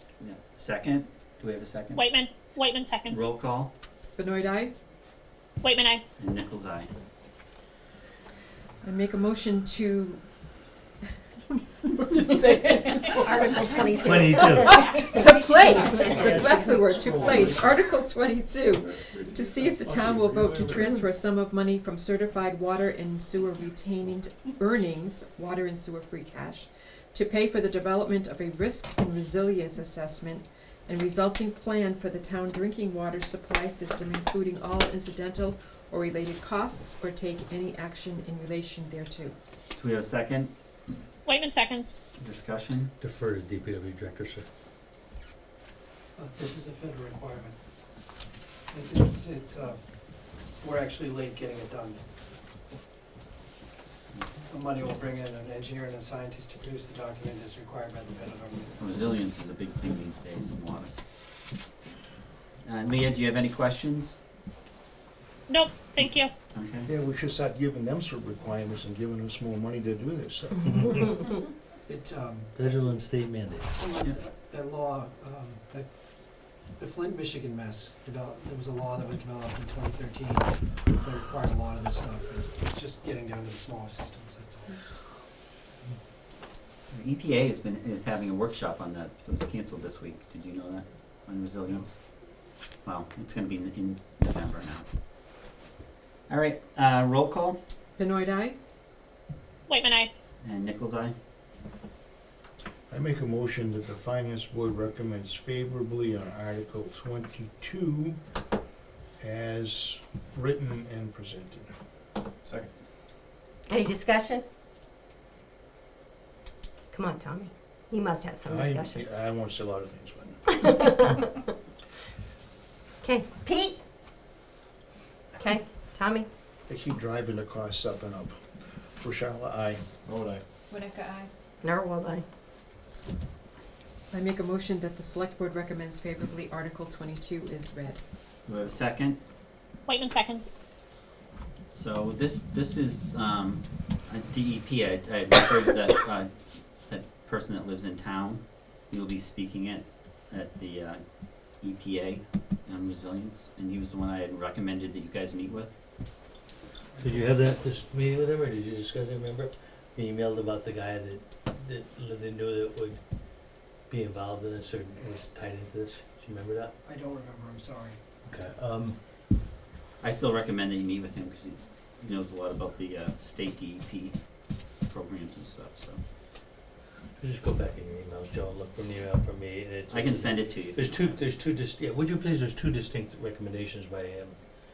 No. Second? Do we have a second? Whitman, Whitman seconds. Roll call Benoit, aye? Whitman, I. and Nichols eye. I make a motion to. To say. Article twenty-two. Twenty-two. To place, that's the word, to place, Article twenty-two, to see if the town will vote to transfer a sum of money from certified water and sewer retained earnings, water and sewer free cash, to pay for the development of a risk and resilience assessment and resulting plan for the town drinking water supply system, including all incidental or related costs, or take any action in relation thereto. Do we have a second? Whitman seconds. Discussion? Defer to DPW director, sir. Uh, This is a federal requirement. It- It's, it's, uh, we're actually late getting it done. The money will bring in an engineer and a scientist to produce the document as required by the federal government. Resilience is a big thing these days in water. Uh, Leah, do you have any questions? Nope, thank you. Okay. Yeah, we should start giving them some requirements and giving us more money to do this stuff. It, um, Federal and state mandates. Yeah. that law, um, that, the Flint, Michigan mess developed, there was a law that was developed in twenty thirteen that required a lot of this stuff. and It's just getting down to the smaller systems, that's all. The EPA has been, is having E a workshop on that, it was canceled this week, did you know that, on resilience? Well, it's gonna be in, in November now. All right, uh, roll call, Benoit, aye? Whitman, I. and Nichols eye, I make a motion that the finance board recommends favorably on Article twenty-two as written and presented. Second. Any discussion? Come on, Tommy. You must have some I- discussion. I won't say a lot of things, but. Okay, Pete? Okay, Tommy? They keep driving the costs up and up. Rochella, aye. Vote aye. Narwhal, aye. I make a motion that the select board recommends favorably Article twenty-two is read. do we have a second? Whitman seconds. So this, this is, um, a DEP, I, I referred to that, uh, that person that lives in town. He'll be speaking at, at the, uh, EPA on resilience, and he was the one I had recommended that you guys meet with. Did you have that, this meeting with him, or did you discuss it, remember? You emailed about the guy that, that lived in knew that would be involved in this or was tied into this, do you remember that? I don't remember, I'm sorry. Okay, um, I still recommend that you meet with him, cause he he knows a lot about the, uh, state DEP programs and stuff, so. just go back in your emails, Joe, and look for an email from me, and it's. I can send it to you. There's two, there's two dis- yeah, would you please, there's two distinct recommendations by him.